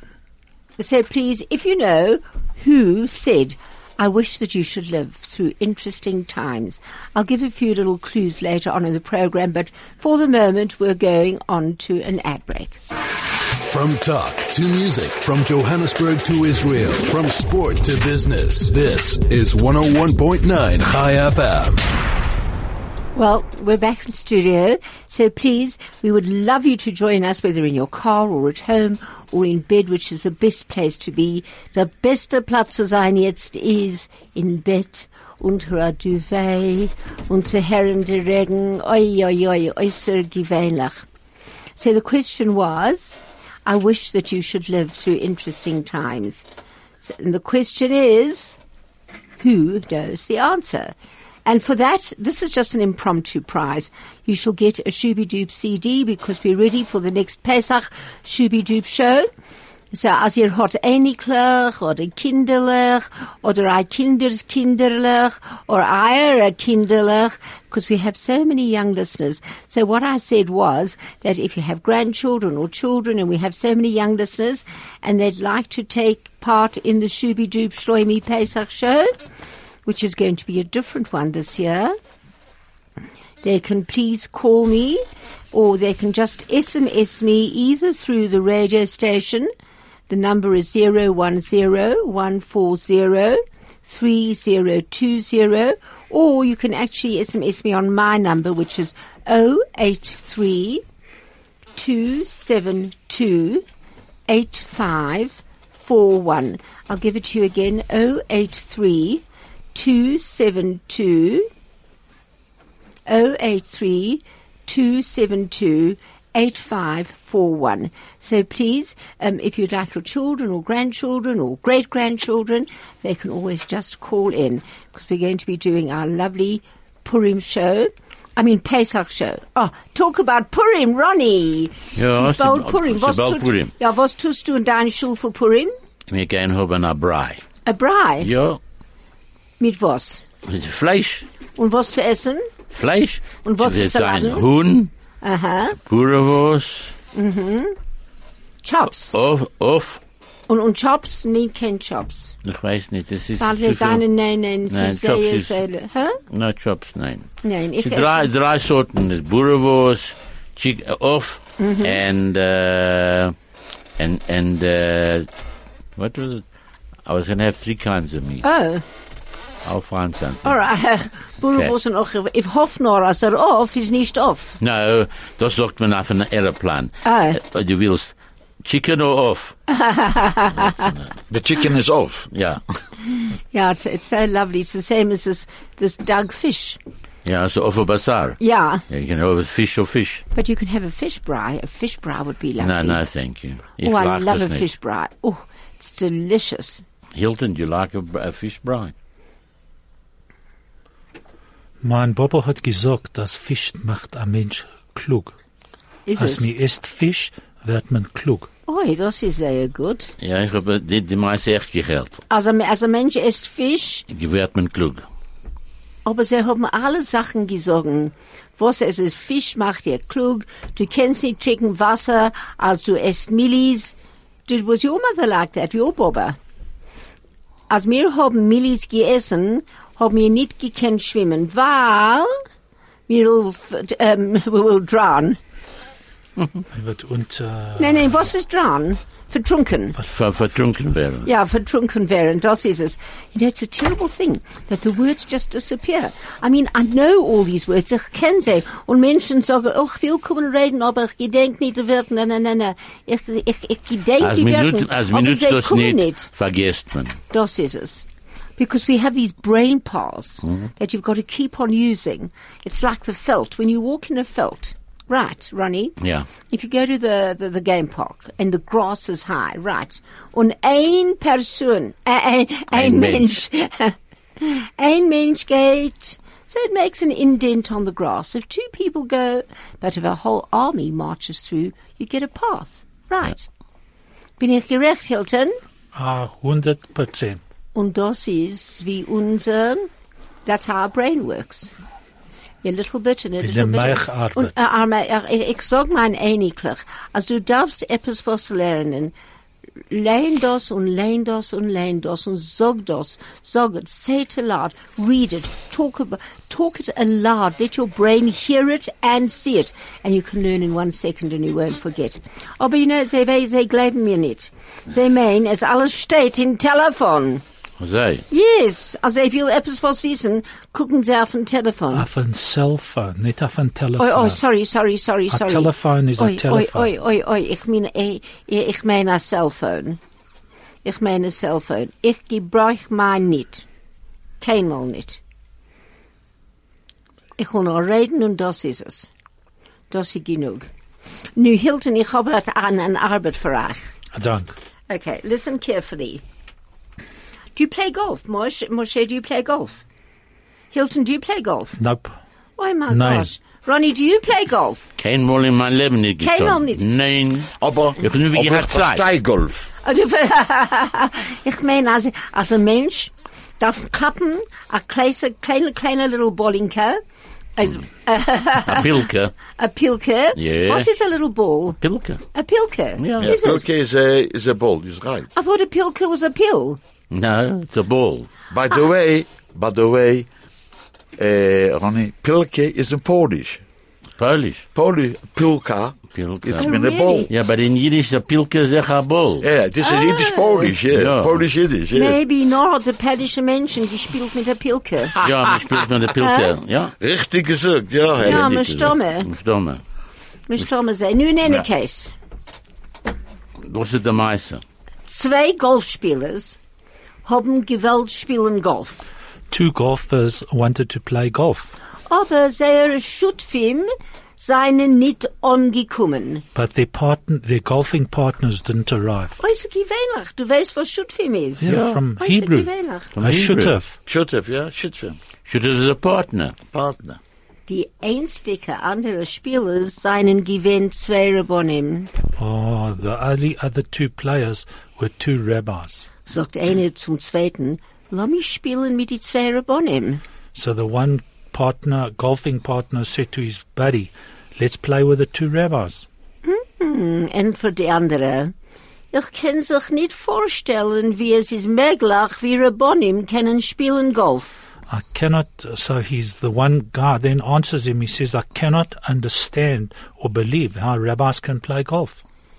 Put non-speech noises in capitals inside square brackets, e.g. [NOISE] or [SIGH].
so please, if you know who said, I wish that you should live through interesting times, I'll give a few little clues later on in the program, but for the moment, we're going on to an ad break. From talk to music, from Johannesburg to Israel, from sport to business. This is 101.9 High FM. Well, we're back in studio, so please, we would love you to join us, whether in your car or at home or in bed, which is the best place to be. The beste Platz zu sein jetzt is in Bett, unter a Duvet, unter Herren der Regen, oi, oi, oi, äußer gewöhnlich. So the question was, I wish that you should live through interesting times. So, and the question is, who knows the answer? And for that, this is just an impromptu prize. You shall get a Shooby Doob CD because we're ready for the next Pesach Shooby Doob show. So, als ihr hat eniklich oder kinderlich oder ein kinderskinderlich or eier kinderlich, because we have so many young listeners. So what I said was that if you have grandchildren or children and we have so many young listeners and they'd like to take part in the Shooby Doob Shloimi Pesach show, which is going to be a different one this year, they can please call me or they can just SMS me either through the radio station. The number is 10 3020 or you can actually SMS me on my number, which is 083 272 8541. I'll give it to you again 083 272 083 272 8541. So please, um, if you'd like your children or grandchildren or great grandchildren, they can always just call in because we're going to be doing our lovely Purim show. I mean Pesach show. Oh, talk about Purim, Ronnie. Ja, Sie ist bald sie- Purim. sie Was bald tut- Purim. Ja, was tust du in deiner Schule für Purim? Wir gehen haben ein Brei. A Brei. Ja, Mit was? Fleisch. Und was zu essen? Fleisch. Und was wird ist Salat? sein? Huhn, Aha. Currywurst, Chops. Off, Off. Und, und Chops? Nee, kein Chops. Ich weiß nicht, das ist Weil zu sie sagen, viel. nein, nein, sie Nein, Chops sehen, ist- sehen, hä? Na, Chops, nein. Nein, ich So drei, esse. drei Sorten. Das Currywurst, Chick, äh, Off, Mhm. and, uh, and, and, uh, what was it? I was gonna have three kinds of meat. Oh, I'll find something. alright. Burrowurst und auch, if hoff nur, als er off, ist nicht off. No, das sagt man auf einem Aeroplan. Ah. Äh, Du willst Chicken or Off? The chicken is off. Ja. Ja, it's, it's so lovely. It's the same as this, this Doug fish. Ja, so Off or Bazaar. Yeah, You can have fish or fish. but you can have a fish braai. A fish braai would be lovely. No, no, thank you. Ich Oh, I like love das a nicht. fish braai. Oh, it's delicious. Hilton, do you like a, a fish brine? Mein Papa hat gesagt, dass Fisch macht ein Mensch klug. Is Als it? man isst Fisch, wird man klug. Oh, das ist sehr gut. Ja, ich habe die, die meiste echt gegeld. Als ein, als ein Mensch isst Fisch, Gewährt man klug. aber sie haben alle Sachen gesagt. Was es ist, Fisch macht dir klug. Du kannst nicht trinken Wasser, als du isst Millis. Did was your mother like that, your Baba? Als wir haben Millis gegessen, haben wir nicht gekannt schwimmen, weil wir ähm, [LAUGHS] wir will drown. Man wird unter... Nein, nein, was ist drown? Vertrunken. Ver, vertrunken werden. Yeah, vertrunken wären, das ist es. You know, it's a terrible thing that the words just disappear. I mean, I know all these words, ich kenne sie. Und Menschen sagen, oh, ich will kommen reden, aber ich gedenk nicht die Wörter, nein, nein, nein, nein. Ich, ich, ich gedenk Als Oh, die man Wörter, nut- als man aber nutzt sie das kommen nicht, nicht. vergisst man. Das ist es. Because we have these brain paths that you've got to keep on using. It's like the felt. When you walk in a felt, right, Ronnie? Ja. If you go to the, the, the game park and the grass is high, right? Und ein Person, ein, ein, ein Ein Mensch, [LAUGHS] Mensch. ein Mensch geht. So it makes an indent on the grass. If two people go, but if a whole army marches through, you get a path, right? Bin ich gerecht, Hilton? Ah, 100 Prozent. Und das ist wie unser, that's how our brain works. A little bit and a In little der bit. Meicharbeid. Und, äh, arme, äh, ich, ich sag mein einiglich. Also du darfst etwas was lernen. Lehn das und lehn das und lehn das und sag das. Sag it, say it aloud, read it, talk, about, talk it aloud. Let your brain hear it and see it. And you can learn in one second and you won't forget. Aber you know, sie, sie glauben mir nicht. Sie meinen, es alles steht im Telefon. Sei. Yes, also ich will etwas was wissen, gucken Sie auf ein Telefon. Auf ein Cellphone, nicht auf ein Telefon. Oh, oh, sorry, sorry, sorry, A sorry. telephone is a Oi, telephone. Oi, oi, oi, oi, ich meine, eh, eh, ich meine ein Cellphone. Ich meine ein Cellphone. Ich gebrauche mein nicht. Keinmal nicht. Ich will nur reden und das ist es. Das ist genug. Nu Hilton, ich habe das an an Arbeit für euch. Dank. Okay, listen carefully. Do you play golf, Moshe? Moshe, do you play golf? Hilton, do you play golf? Nope. Oh my Nein. gosh. Ronnie, do you play golf? [LAUGHS] Kein Mal in meinem Leben nicht getan. Keinmal nicht. Nein. Aber, Ich bin wie aber ich gehabt Zeit. verstehe Golf. Also, ich meine, als, als ein Mensch darf klappen, ein kleine, kleine, kleine little Ballinker, also, A Ah, Pilke. a Pilke. Yes. What is a little ball? Pilke. A Pilke. Yeah. Is it? Okay, is a, is a ball, is right. I thought a Pilke was a pill. No, it's a ball. By Ah. the eh, way, by the way, uh, Ronnie, Pilke is in Polish. Polish. Poli, Pilka. Pilka. It's Oh, been a really? Ah. ball. Yeah, but in Yiddish, a pilke is a ball. Yeah, this is Yiddish Polish, yeah. Yeah. Polish Yiddish, yeah. Maybe Nora hat der polnische Menschen gespielt mit der Pilke. Ja, [LAUGHS] man spielt mit der Pilke. Ja. Richtig gesagt, ja. Herr. Ja. Richtig man gesagt. stomme. Man stomme. Mich stammen sie. Nun in any Ja. case. Das ist der Meister. Zwei Golfspielers haben gewollt spielen Golf. Two golfers wanted to play golf, Aber sehr Schuttfim seien nicht angekommen. but their partner, their golfing partners didn't arrive. Äußer gewöhnlich. Also Du weißt, was Schuttfim ist. Also Yeah, from Äußer Hebrew. gewöhnlich. From I Hebrew. should have. Schutef, ja, Schutef. Should is a partner. Partner. Die einstige andere Spieler seien gewöhnt zwei Rabonim. Oh, the only other two players were two rabbis. Sagt eine zum zweiten, lass mich spielen mit die zwei Rabonim. So the one partner, golfing partner, said to his buddy, "Let's play with the two rabbis." Und für Hm, die andere, ich kann sich nicht vorstellen, wie es ist möglich, wie Rabonim können spielen Golf. I cannot. So he's the one guy. Then answers him. He says, "I cannot understand or believe how rabbis can play golf."